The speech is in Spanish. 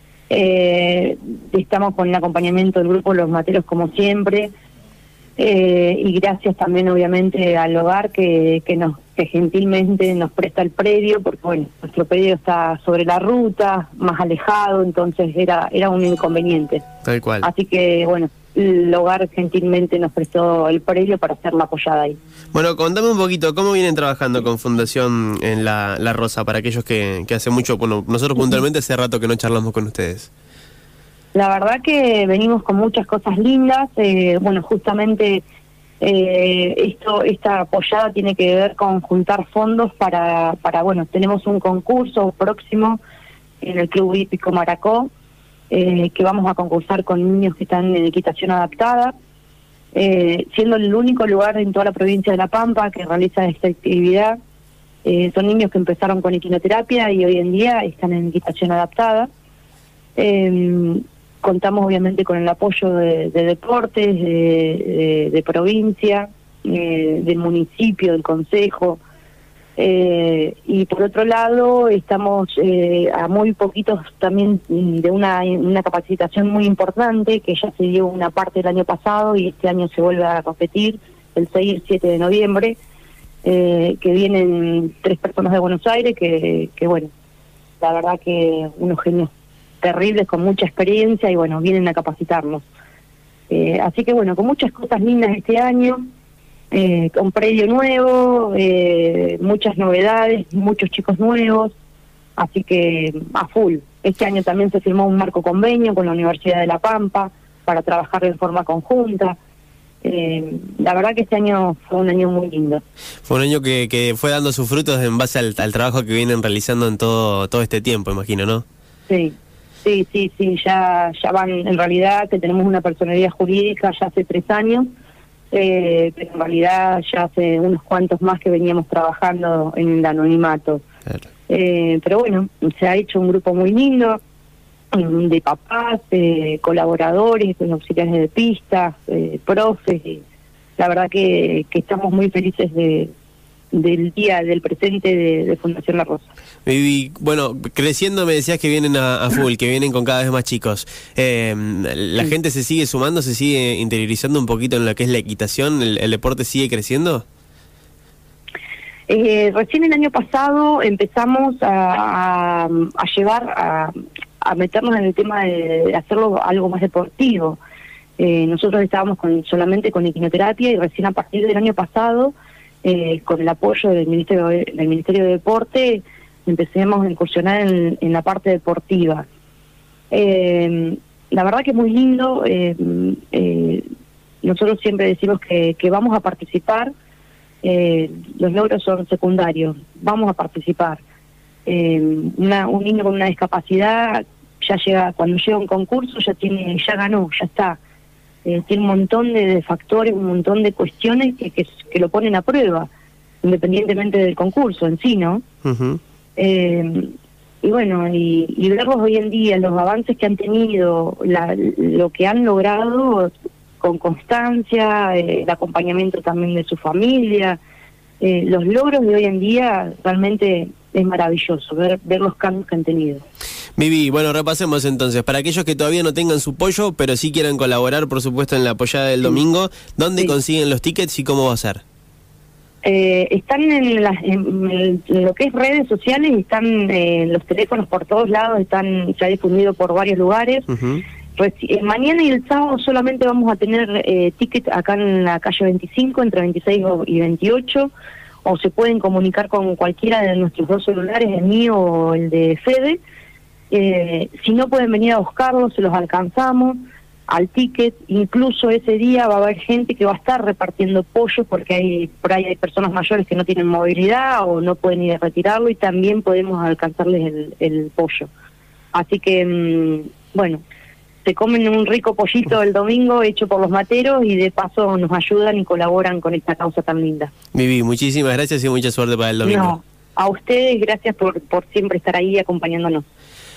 estamos con el acompañamiento del grupo Los Materos como siempre. Eh, y gracias también obviamente al hogar que, que nos que gentilmente nos presta el predio porque bueno nuestro predio está sobre la ruta más alejado entonces era era un inconveniente. Tal cual. Así que bueno el hogar gentilmente nos prestó el predio para hacer la apoyada ahí. Bueno contame un poquito cómo vienen trabajando con Fundación en la, la Rosa para aquellos que, que hace mucho bueno nosotros puntualmente hace rato que no charlamos con ustedes la verdad que venimos con muchas cosas lindas. Eh, bueno, justamente eh, esto, esta apoyada tiene que ver con juntar fondos para, para, bueno, tenemos un concurso próximo en el Club Hípico Maracó, eh, que vamos a concursar con niños que están en equitación adaptada, siendo el único lugar en toda la provincia de La Pampa que realiza esta actividad. son niños que empezaron con equinoterapia y hoy en día están en equitación adaptada. Contamos obviamente con el apoyo de, deportes, de, provincia, eh, del municipio, del consejo. Eh, y por otro lado, estamos eh, a muy poquitos también de una, una capacitación muy importante que ya se dio una parte el año pasado y este año se vuelve a competir el 6 y el 7 de noviembre, que vienen tres personas de Buenos Aires que, que bueno, la verdad que unos genios terribles con mucha experiencia y bueno, vienen a capacitarnos. Eh, así que bueno, con muchas cosas lindas este año, eh, con predio nuevo, eh, muchas novedades, muchos chicos nuevos, así que a full. Este año también se firmó un marco convenio con la Universidad de La Pampa para trabajar en forma conjunta. la verdad que este año fue un año muy lindo. Fue un año que, que fue dando sus frutos en base al, al trabajo que vienen realizando en todo, todo este tiempo, imagino, ¿no? Sí, Sí, sí, sí, ya, ya van, en realidad que tenemos una personalidad jurídica ya hace tres años, eh, pero en realidad ya hace unos cuantos más que veníamos trabajando en el anonimato. Eh, pero bueno, se ha hecho un grupo muy lindo mm, de papás, de colaboradores, de auxiliares de pistas, profes, y la verdad que, que estamos muy felices de, del día, del presente de, Fundación La Rosa. Y, bueno, creciendo me decías que vienen a, full, que vienen con cada vez más chicos. Eh, ¿La gente se sigue sumando, se sigue interiorizando un poquito en lo que es la equitación? ¿El, deporte sigue creciendo? Eh, recién el año pasado empezamos a, a, llevar, a, a, meternos en el tema de hacerlo algo más deportivo. Eh, nosotros estábamos con, solamente con equinoterapia y recién a partir del año pasado eh, con el apoyo del Ministerio de, del Ministerio de Deporte, empecemos a incursionar en, la parte deportiva. Eh, la verdad que es muy lindo. Eh, nosotros siempre decimos que, que vamos a participar. los logros son secundarios. Vamos a participar. Una, un niño con una discapacidad ya llega cuando llega un concurso ya tiene ya ganó, ya está eh, tiene un montón de, factores, un montón de cuestiones que, que, lo ponen a prueba, independientemente del concurso en sí, ¿no? eh, y bueno, y, y, verlos hoy en día, los avances que han tenido, la, lo que han logrado con constancia, eh, el acompañamiento también de su familia, eh, los logros de hoy en día realmente es maravilloso ver, ver los cambios que han tenido. Vivi, bueno, repasemos entonces. Para aquellos que todavía no tengan su pollo, pero sí quieran colaborar, por supuesto, en la apoyada del domingo, ¿dónde consiguen los tickets y cómo va a ser? Eh, están en, lo que es redes sociales, están eh, los teléfonos por todos lados, están ya difundidos por varios lugares. Eh, mañana y el sábado solamente vamos a tener eh, tickets acá en la calle 25, entre 26 y 28, o se pueden comunicar con cualquiera de nuestros dos celulares, el mío o el de Fede. Eh, si no pueden venir a buscarlos, se los alcanzamos al ticket. Incluso ese día va a haber gente que va a estar repartiendo pollo porque hay por ahí hay personas mayores que no tienen movilidad o no pueden ir a retirarlo y también podemos alcanzarles el, pollo. Así que, mm, bueno, se comen un rico pollito el domingo hecho por los materos y de paso nos ayudan y colaboran con esta causa tan linda. Vivi, muchísimas gracias y mucha suerte para el domingo. No, a ustedes gracias por, por siempre estar ahí acompañándonos.